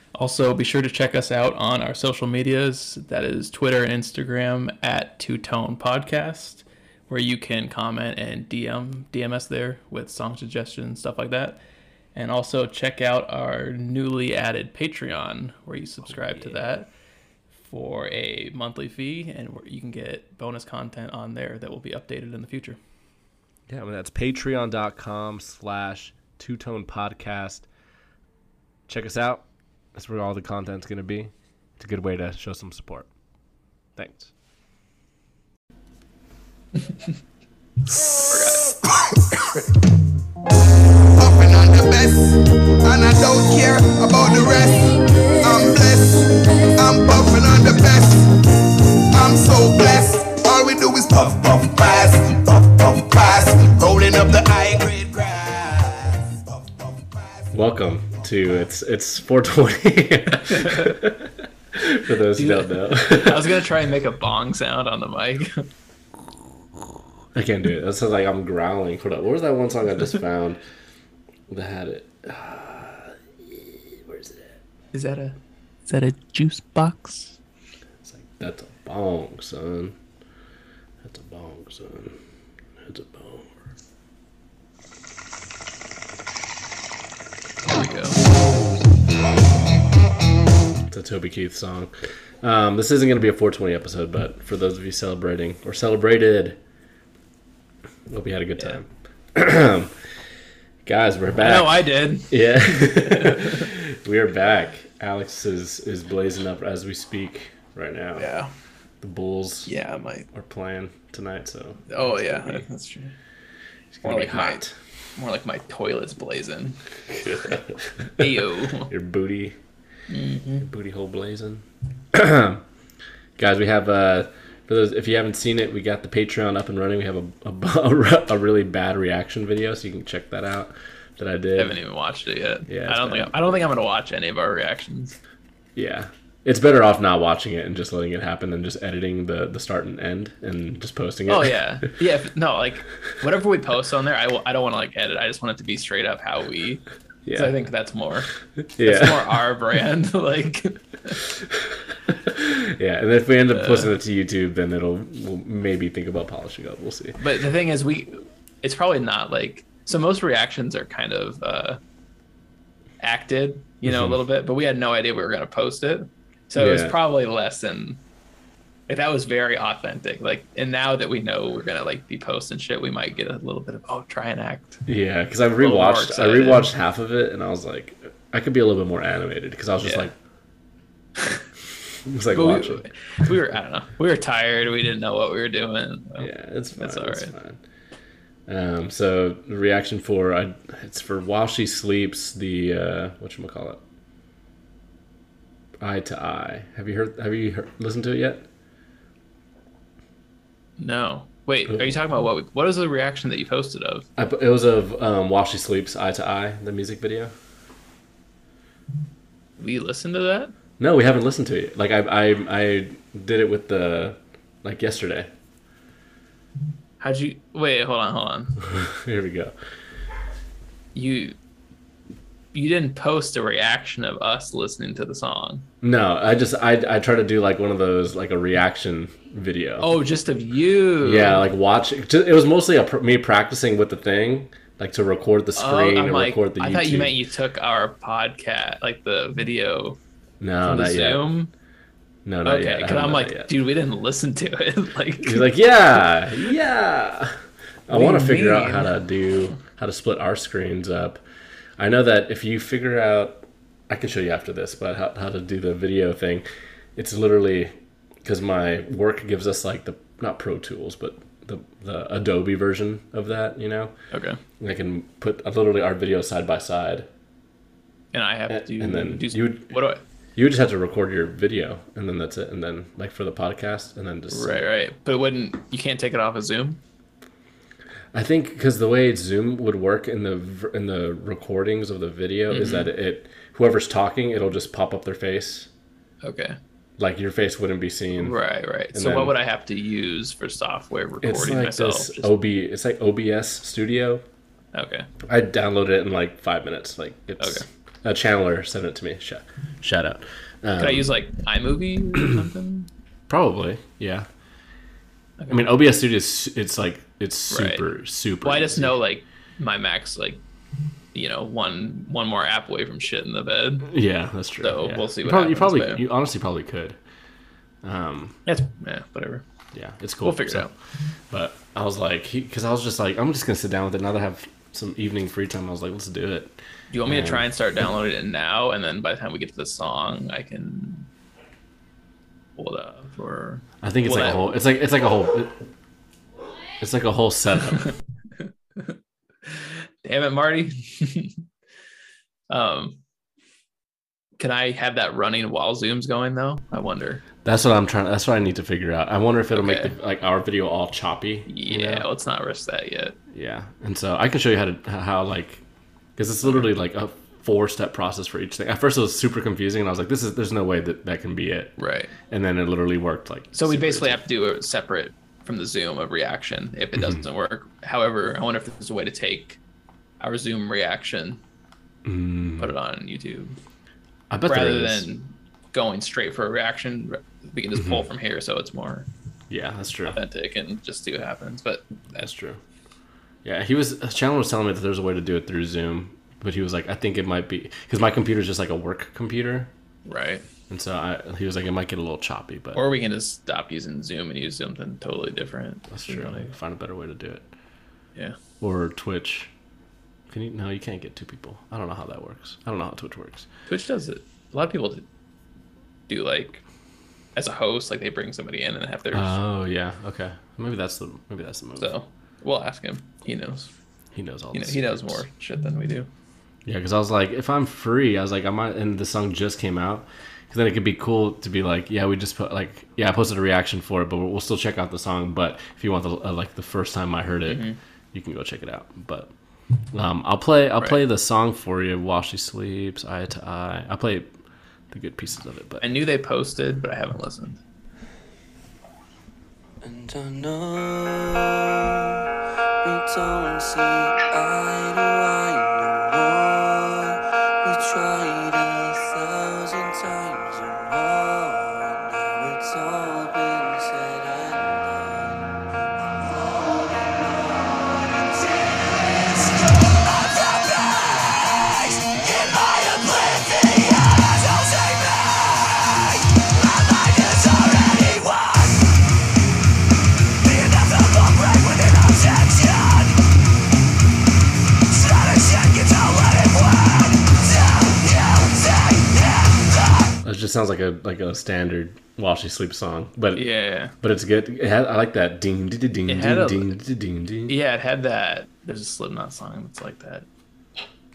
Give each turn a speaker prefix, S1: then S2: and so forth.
S1: Also, be sure to check us out on our social medias. That is Twitter and Instagram at Two Tone Podcast, where you can comment and DM DMS there with song suggestions, stuff like that. And also check out our newly added Patreon, where you subscribe to that for a monthly fee, and you can get bonus content on there that will be updated in the future.
S2: Yeah, I mean, that's patreon.com slash two tone podcast. Check us out. That's where all the content's going to be. It's a good way to show some support. Thanks.
S3: Puffing on the best, and I don't care about the rest. Puff, puff, pass, puff, puff, pass. Rolling up the high grade grass. Puff, puff, pass.
S2: Welcome to it's it's 420. For those who don't know,
S1: I was gonna try and make a bong sound on the mic.
S2: I can't do it. That sounds like I'm growling. Hold up. What was that one song I just found that had it? Uh, where's it at?
S1: Is that a is that a juice box?
S2: It's like that's a bong, son. That's a bong, son. That's a bong.
S1: There we go.
S2: It's a Toby Keith song. Um, this isn't going to be a 420 episode, but for those of you celebrating or celebrated, hope you had a good time. Guys, we're back.
S1: No, I did.
S2: Yeah, we are back. Alex is is blazing up as we speak right now.
S1: Yeah.
S2: The Bulls
S1: Yeah, my.
S2: are playing tonight, so
S1: Oh yeah, that's true.
S2: it's gonna
S1: More
S2: be
S1: like my-
S2: hot.
S1: More like my toilet's blazing. Ew.
S2: Your booty,
S1: Mm-hmm.
S2: your booty hole blazing. Guys, we have uh, for those if you haven't seen it, we got the Patreon up and running. We have a a, a really bad reaction video, so you can check that out. That I did.
S1: I haven't even watched it yet.
S2: Yeah,
S1: I don't
S2: bad.
S1: think I don't think I'm gonna watch any of our reactions.
S2: Yeah. It's better off not watching it and just letting it happen than just editing the, the start and end and just posting it.
S1: Oh yeah, yeah. if- No, like whatever we post on there, I, I don't want to like edit. I just want it to be straight up how we.
S2: yeah.
S1: I think that's more. That's
S2: yeah.
S1: more our brand. like
S2: yeah. And if we end up posting it to YouTube, then it'll we'll maybe think about polishing up. We'll see.
S1: But the thing is, we it's probably not like so. Most reactions are kind of uh, acted, you know,
S2: Mhm.
S1: a little bit. But we had no idea we were going to post it, so it was probably less than. Like that was very authentic. Like, and now that we know we're gonna like be posting shit, we might get a little bit of oh, try and act.
S2: Yeah, because I rewatched I rewatched half of it and I was like, I could be a little bit more animated because I was just
S1: Yeah.
S2: like, it was like
S1: we, we were I don't know. We were tired. We didn't know what we were doing.
S2: Yeah, it's fine. It's
S1: alright.
S2: fine. Um, so the reaction for I, it's for while she sleeps. The uh, what you call it? Eye to eye. Have you heard? Have you heard, listened to it yet?
S1: No. Wait, are you talking about what? What is the reaction that you posted of?
S2: I, it was of um, while she sleeps. Eye to eye. The music video.
S1: We listened to that.
S2: No, we haven't listened to it. Like I, I, I did it with the, like yesterday.
S1: How'd you? Wait, hold on, hold on.
S2: Here we go.
S1: You you didn't post a reaction of us listening to the song.
S2: No, I just I I try to do like one of those like a reaction video.
S1: Oh, just of you.
S2: Yeah, like watch. It was mostly a, pr- me practicing with the thing, like to record the
S1: Oh,
S2: screen and
S1: like,
S2: record the
S1: I
S2: YouTube.
S1: thought you meant you took our podcast, like the video
S2: no,
S1: from the
S2: not yet.
S1: Zoom.
S2: No, not
S1: Okay,
S2: yet.
S1: because I'm like,
S2: yet.
S1: dude, we didn't listen to it. like,
S2: He's like, yeah, yeah. I want to figure out how to do how to split our screens up. I know that if you figure out, I can show you after this, but how, how to do the video thing, it's literally because my work gives us like the not Pro Tools, but the the Adobe version of that. You know,
S1: okay,
S2: I can put uh, literally our video side by side.
S1: and I have to do,
S2: And then
S1: do
S2: you would-
S1: what do I?
S2: You would just have to record your video, and then that's it. And then like for the podcast, and then just
S1: Right, right. But it wouldn't you can't take it off of Zoom?
S2: I think because the way Zoom would work in the in the recordings of the video is that it whoever's talking, it'll just pop up their face,
S1: Okay.
S2: like your face wouldn't be seen.
S1: Right, right.
S2: And
S1: so
S2: then-
S1: what would I have to use for software recording
S2: It's like
S1: myself?
S2: this
S1: Just-
S2: OB. It's like OBS Studio.
S1: okay.
S2: I downloaded it in like five minutes. Like it's
S1: Okay.
S2: a Chandler sent it to me. Shout, shout out. Um,
S1: Could I use like iMovie or something?
S2: Probably, yeah.
S1: Okay.
S2: I mean, OBS Studio is it's like it's
S1: Right.
S2: super super.
S1: Well, I just
S2: easy.
S1: know like my Mac's like, you know, one one more app away from shit in the bed.
S2: Yeah, that's true.
S1: So
S2: yeah.
S1: we'll see
S2: You
S1: what
S2: probably, you probably, you honestly probably could. Um,
S1: That's yeah, whatever.
S2: yeah, it's cool.
S1: We'll figure
S2: So-
S1: it out.
S2: But I was like, because I was just like, I'm just gonna sit down with it now that I have some evening free time. I was like, let's do it.
S1: Do you want me
S2: Yeah.
S1: to try and start downloading it now, and then by the time we get to the song, I can pull it up or
S2: I think it's like a whole. It's like it's like a whole. it- it's like a whole setup.
S1: Damn it, Marty. um, can I have that running while Zoom's going though? I wonder.
S2: that's what I'm trying. That's what I need to figure out. I wonder if it'll
S1: Okay.
S2: make the, like our video all choppy.
S1: Yeah,
S2: know?
S1: let's not risk that yet.
S2: Yeah, and so I can show you how to how like because it's literally like a four step process for each thing. At first, it was super confusing, and I was like, "This is there's no way that that can be it."
S1: Right.
S2: And then it literally worked. Like
S1: So we basically
S2: easy.
S1: have to do a separate from the Zoom of reaction if it
S2: Mm-hmm.
S1: doesn't work. However, I wonder if there's a way to take our Zoom reaction,
S2: Mm,
S1: put it on YouTube,
S2: I bet
S1: rather than going straight for a reaction. We can just
S2: Mm-hmm.
S1: pull from here, so it's more
S2: yeah, that's true.
S1: authentic and just see what happens. But
S2: That's true. Yeah, he was. Chandler was telling me that there's a way to do it through Zoom, but he was like, "I think it might be because my computer's just like a work computer."
S1: right.
S2: And so I, he was like, it might get a little choppy, but
S1: Or we can just stop using Zoom and use something totally different.
S2: that's true.
S1: like-
S2: Find a better way to do it.
S1: yeah.
S2: Or Twitch. Can you? No, you can't get two people. I don't know how that works. I don't know how Twitch works.
S1: Twitch does it. A lot of people do- do like as a host, like they bring somebody in and have their.
S2: Oh yeah, okay. Maybe that's the maybe that's the move.
S1: so we'll ask him. He knows.
S2: he knows all.
S1: You know, he knows more shit than we do.
S2: Yeah, because I was like, if I'm free, I was like, I might, and the song just came out, because then it could be cool to be like, yeah, we just put like, yeah, I posted a reaction for it, but we'll still check out the song. But if you want the uh, like the first time I heard it, you can go check it out. But um, I'll play, I'll
S1: Right.
S2: play the song for you while she sleeps, eye to eye. I'll play the good pieces of it, but
S1: I knew they posted, but I haven't listened.
S4: And I know we don't see eye to eye
S2: it just sounds like a like a standard while she sleeps song. But
S1: Yeah.
S2: but it's good. It had, I like that ding ding ding ding
S1: It had a-
S2: ding ding ding ding.
S1: Yeah, it had that. There's a Slipknot song that's like that.